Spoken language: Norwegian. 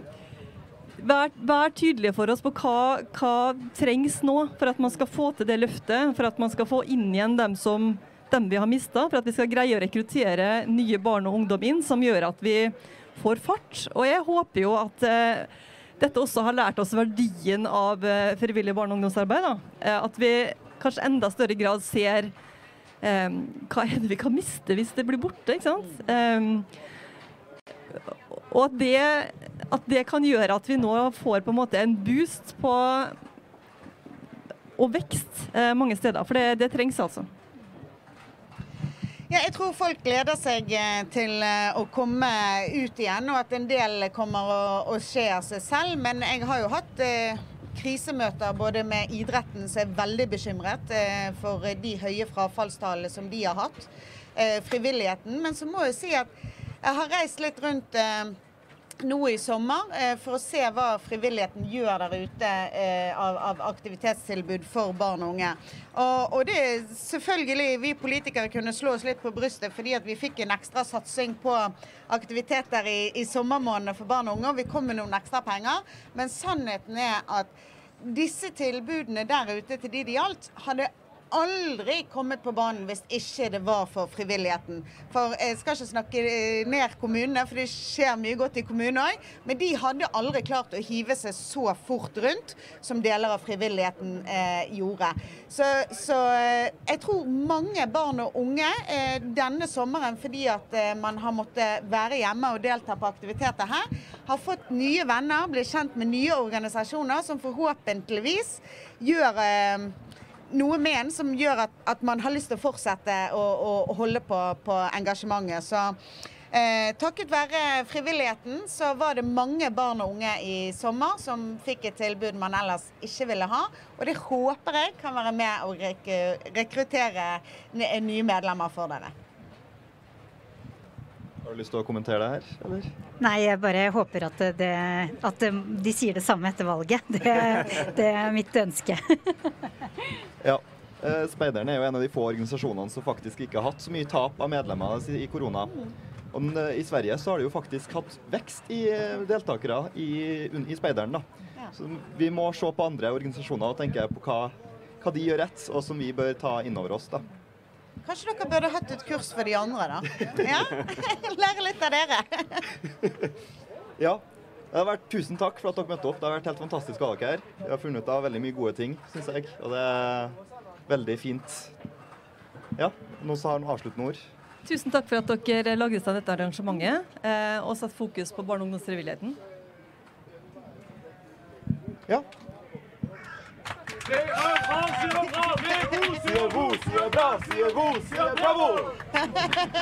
vær, vær tydelige for oss på hva, hva trengs nå for at man skal få til det løftet, for at man skal få inn igjen dem som dem vi har mista, for at vi skal greie å rekruttere nye barn og ungdom inn, som gjør at vi får fart. Og jeg håper jo at eh, dette også har lært oss verdien av eh, frivillig barne- og ungdomsarbeid. Eh, at vi kanskje enda større grad ser eh, hva er det vi kan miste hvis det blir borte. ikke sant? Og at det, at det kan gjøre at vi nå får på en måte en boost på og vekst eh, mange steder. For det, det trengs altså. Ja, jeg tror folk gleder seg eh, til eh, å komme ut igjen, og at en del kommer å, å skje av seg selv. Men jeg har jo hatt eh, krisemøter både med idretten, som er veldig bekymret eh, for de høye frafallstallene som de har hatt. Eh, frivilligheten. Men så må jeg si at jeg har reist litt rundt eh, nå i sommer eh, for å se hva frivilligheten gjør der ute eh, av, av aktivitetstilbud for barn og unge. Og, og det selvfølgelig vi politikere kunne slå oss litt på brystet fordi at vi fikk en ekstra satsing på aktiviteter i, i sommermånedene for barn og unge, og vi kom med noen ekstra penger. Men sannheten er at disse tilbudene der ute til de det gjaldt, hadde aldri kommet på banen hvis ikke det var for frivilligheten. For Jeg skal ikke snakke eh, ned kommunene, for det skjer mye godt i kommunene òg. Men de hadde aldri klart å hive seg så fort rundt som deler av frivilligheten eh, gjorde. Så, så eh, jeg tror mange barn og unge eh, denne sommeren, fordi at eh, man har måttet være hjemme og delta på aktiviteter her, har fått nye venner, blir kjent med nye organisasjoner som forhåpentligvis gjør eh, noe med en som gjør at, at, man har lyst til å fortsette å, å, holde på, på, engasjementet. Så eh, takket være frivilligheten så var det mange barn og unge i sommer som fikk et tilbud man ellers ikke ville ha. Og det håper jeg kan være med å rekruttere nye medlemmer for dere. Har du lyst til å kommentere det her, eller? Nei, jeg bare håper at, det, at de sier det samme etter valget. Det, det er mitt ønske. Ja. Speideren Speiderne er jo en av de få organisasjonene som faktisk ikke har hatt så mye tap av medlemmer i korona. Og eh, I Sverige så har de jo faktisk hatt vekst i eh, deltakere i, i Speideren. da. Så Vi må se på andre organisasjoner og tenke på hva, hva de gjør rett, og som vi bør ta inn over oss. da. Kanskje dere burde hatt et kurs for de andre, da? Ja? Lære litt av dere. ja. Det har vært, tusen takk for at dere møtte opp. Det har vært helt fantastisk å ha dere her. Vi har funnet ut av veldig mye gode ting, syns jeg. Og det er veldig fint. Ja, noen som har noen avsluttende ord? Tusen takk for at dere lagde seg dette arrangementet eh, og satt fokus på barne- og ungdomsfrivilligheten. Ja. Sier bra, sier bra, sier god, sier bra, god, sier bravo!